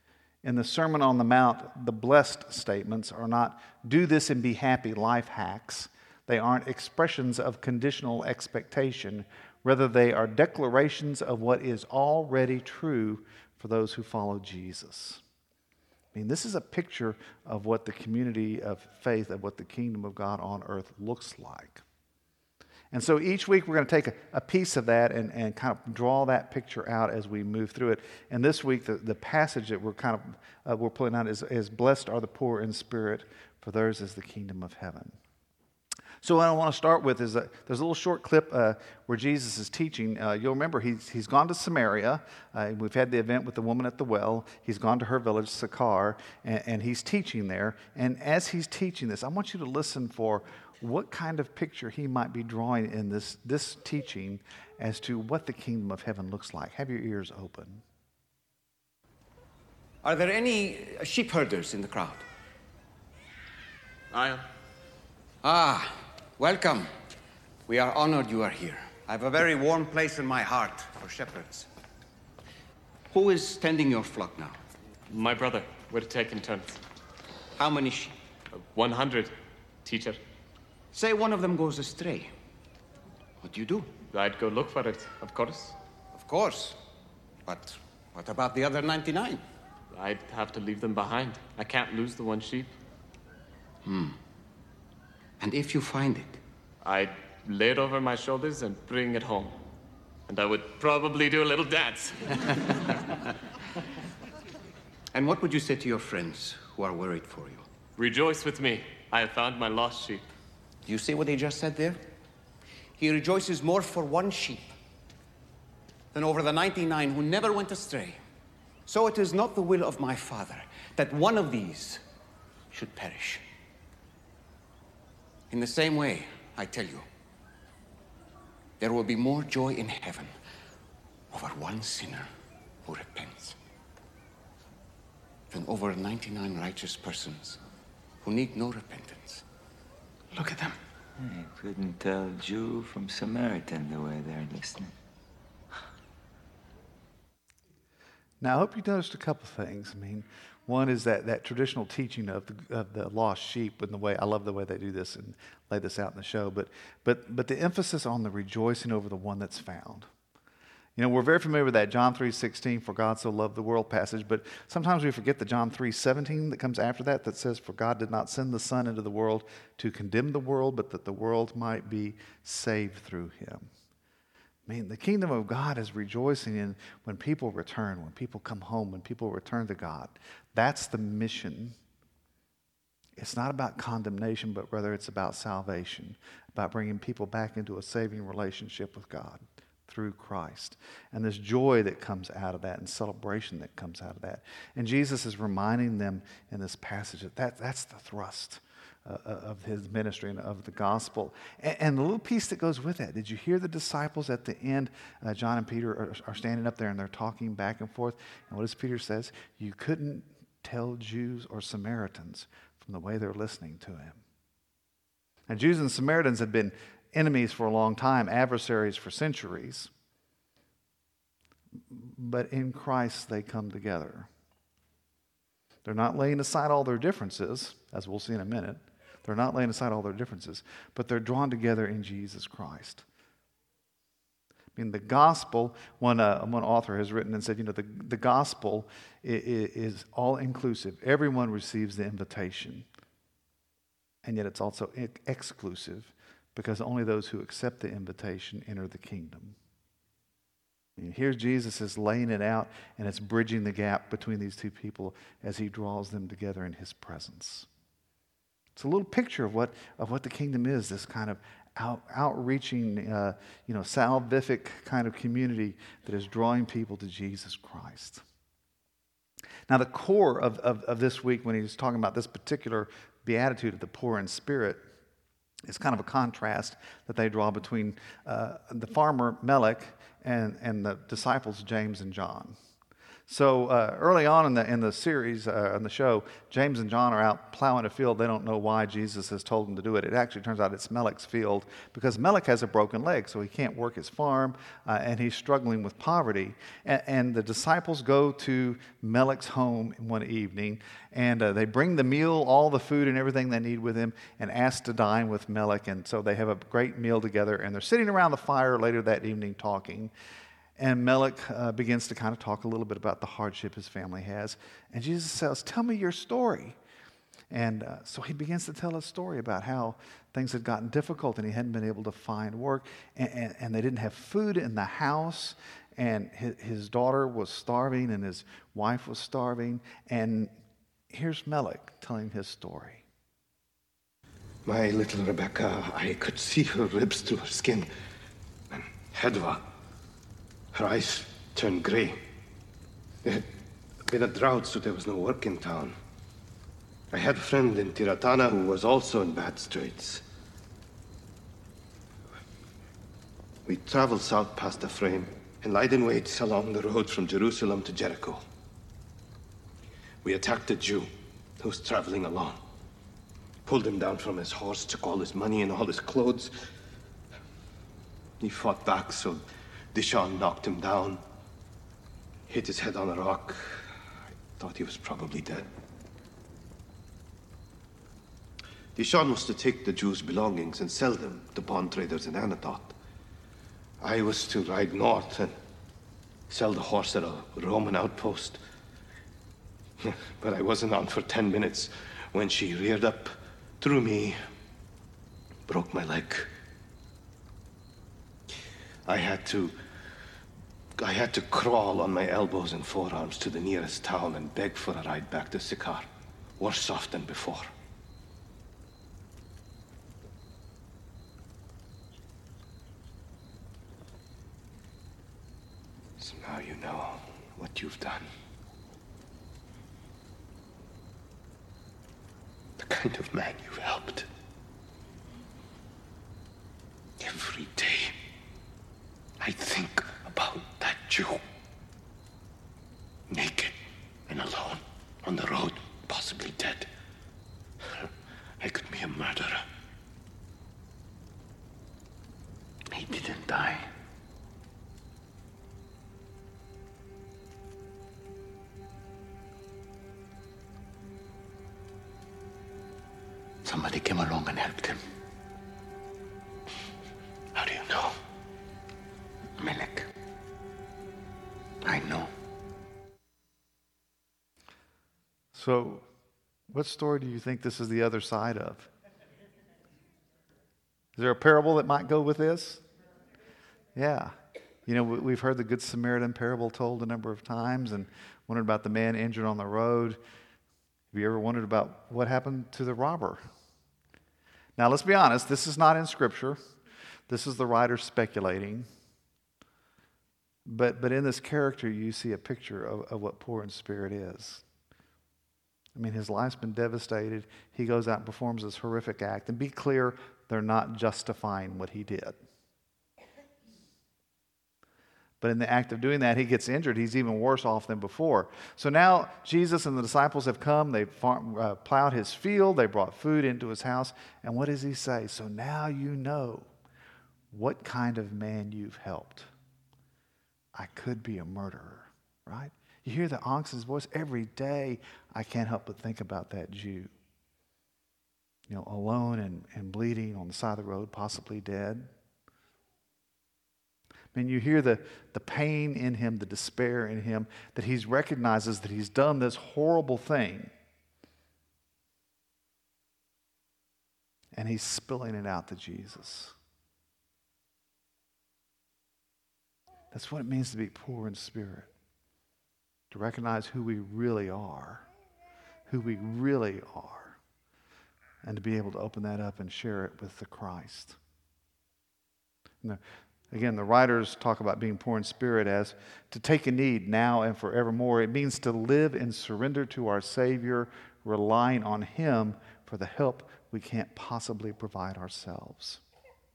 In the Sermon on the Mount, the blessed statements are not do this and be happy life hacks. They aren't expressions of conditional expectation. Rather, they are declarations of what is already true for those who follow Jesus. I mean, this is a picture of what the community of faith, of what the kingdom of God on earth looks like. And so each week we're going to take a, a, piece of that and, and kind of draw that picture out as we move through it. And this week, the, the passage that we're kind of uh, we're pulling out is, is Blessed are the poor in spirit, for theirs is the kingdom of heaven. So, what I want to start with is that there's a little short clip uh, where Jesus is teaching. Uh, you'll remember he's, he's gone to Samaria. Uh, we've had the event with the woman at the well. He's gone to her village, Sychar, and, and he's teaching there. And as he's teaching this, I want you to listen for what kind of picture he might be drawing in this, this teaching as to what the kingdom of heaven looks like. Have your ears open. Are there any sheep herders in the crowd? I am. Ah, Welcome. We are honored you are here. I have a very warm place in my heart for shepherds. Who is tending your flock now? My brother. We're taking turns. How many sheep? Uh, 100, teacher. Say one of them goes astray. What do you do? I'd go look for it, of course. Of course. But what about the other 99? I'd have to leave them behind. I can't lose the one sheep. Hmm. And if you find it? I'd lay it over my shoulders and bring it home. And I would probably do a little dance. and what would you say to your friends who are worried for you? Rejoice with me. I have found my lost sheep. Do you see what he just said there? He rejoices more for one sheep than over the 99 who never went astray. So it is not the will of my Father that one of these should perish. In the same way, I tell you, there will be more joy in heaven over one sinner who repents than over 99 righteous persons who need no repentance. Look at them. I couldn't tell Jew from Samaritan the way they're listening. Now, I hope you noticed a couple things. I mean, one is that, that traditional teaching of the, of the lost sheep and the way, I love the way they do this and lay this out in the show, but, but, but the emphasis on the rejoicing over the one that's found. You know, we're very familiar with that John 3:16 for God so loved the world passage, but sometimes we forget the John 3:17 that comes after that that says for God did not send the son into the world to condemn the world, but that the world might be saved through him. I mean, the kingdom of God is rejoicing in when people return, when people come home, when people return to God. That's the mission. It's not about condemnation, but rather it's about salvation, about bringing people back into a saving relationship with God through Christ. And this joy that comes out of that and celebration that comes out of that. And Jesus is reminding them in this passage that, that that's the thrust uh, uh, of his ministry and of the gospel. And, and, the little piece that goes with that, did you hear the disciples at the end? Uh, John and Peter are, are, standing up there and they're talking back and forth. And what does Peter says? You couldn't tell Jews or Samaritans from the way they're listening to him. Now, Jews and Samaritans had been enemies for a long time, adversaries for centuries. But in Christ, they come together. They're not laying aside all their differences, as we'll see in a minute. They're not laying aside all their differences, but they're drawn together in Jesus Christ. I mean, the gospel, one, uh, one author has written and said, you know, the, the gospel is, is all inclusive. Everyone receives the invitation. And yet it's also exclusive because only those who accept the invitation enter the kingdom. And here's Jesus is laying it out, and it's bridging the gap between these two people as he draws them together in his presence. It's a little picture of what, of what the kingdom is this kind of out, outreaching, uh, you know, salvific kind of community that is drawing people to Jesus Christ. Now, the core of, of, of this week, when he's talking about this particular beatitude of the poor in spirit, is kind of a contrast that they draw between uh, the farmer Melech and, and the disciples James and John. So uh, early on in the, in the series, uh, in the show, James and John are out plowing a field. They don't know why Jesus has told them to do it. It actually turns out it's Melech's field because Melech has a broken leg, so he can't work his farm, uh, and he's struggling with poverty. And, and, the disciples go to Melech's home one evening, and uh, they bring the meal, all the food and everything they need with him, and ask to dine with Melech. And so they have a great meal together, and they're sitting around the fire later that evening talking. And Melech uh, begins to kind of talk a little bit about the hardship his family has. And Jesus says, Tell me your story. And uh, so he begins to tell a story about how things had gotten difficult and he hadn't been able to find work. And, and, and they didn't have food in the house. And his, his, daughter was starving and his wife was starving. And here's Melech telling his story. My little Rebecca, I could see her ribs through her skin. And her eyes turned grey. Eh, there had been a drought, so there was no work in town. I had a friend in Tiratana who was also in bad straits. We traveled south past Ephraim and lied in wait along the road from Jerusalem to Jericho. We attacked a Jew who was traveling alone. Pulled him down from his horse, took all his money and all his clothes. He fought back, so Dishon knocked him down, hit his head on a rock. I thought he was probably dead. Dishon was to take the Jews' belongings and sell them to bond traders in Anathoth. I was to ride north and sell the horse at a Roman outpost. but I wasn't on for ten minutes when she reared up, threw me, broke my leg. I had to I had to crawl on my elbows and forearms to the nearest town and beg for a ride back to Sychar. Worse off than before. So now you know what you've done. The kind of man you've helped. Every day, I think that So, what story do you think this is the other side of? Is there a parable that might go with this? Yeah. You know, we've heard the Good Samaritan parable told a number of times and wondered about the man injured on the road. Have you ever wondered about what happened to the robber? Now, let's be honest, this is not in Scripture. This is the writer speculating. But, but in this character, you see a picture of, of what poor in spirit is. I mean, his life's been devastated. He goes out and performs this horrific act. And be clear, they're not justifying what he did. But in the act of doing that, he gets injured. He's even worse off than before. So now Jesus and the disciples have come. Farm, uh, plowed his field. They brought food into his house. And what does he say? So now you know what kind of man you've helped. I could be a murderer, right? You hear the angst's voice every day. I can't help but think about that Jew. you know, alone and, and bleeding on the side of the road, possibly dead. I mean, you hear the, the pain in him, the despair in him, that he recognizes that he's done this horrible thing. And he's spilling it out to Jesus. That's what it means to be poor in spirit, to recognize who we really are, who we really are, and to be able to open that up and share it with the Christ. Again, the writers talk about being poor in spirit as to take a need now and forevermore. It means to live in surrender to our Savior, relying on Him for the help we can't possibly provide ourselves.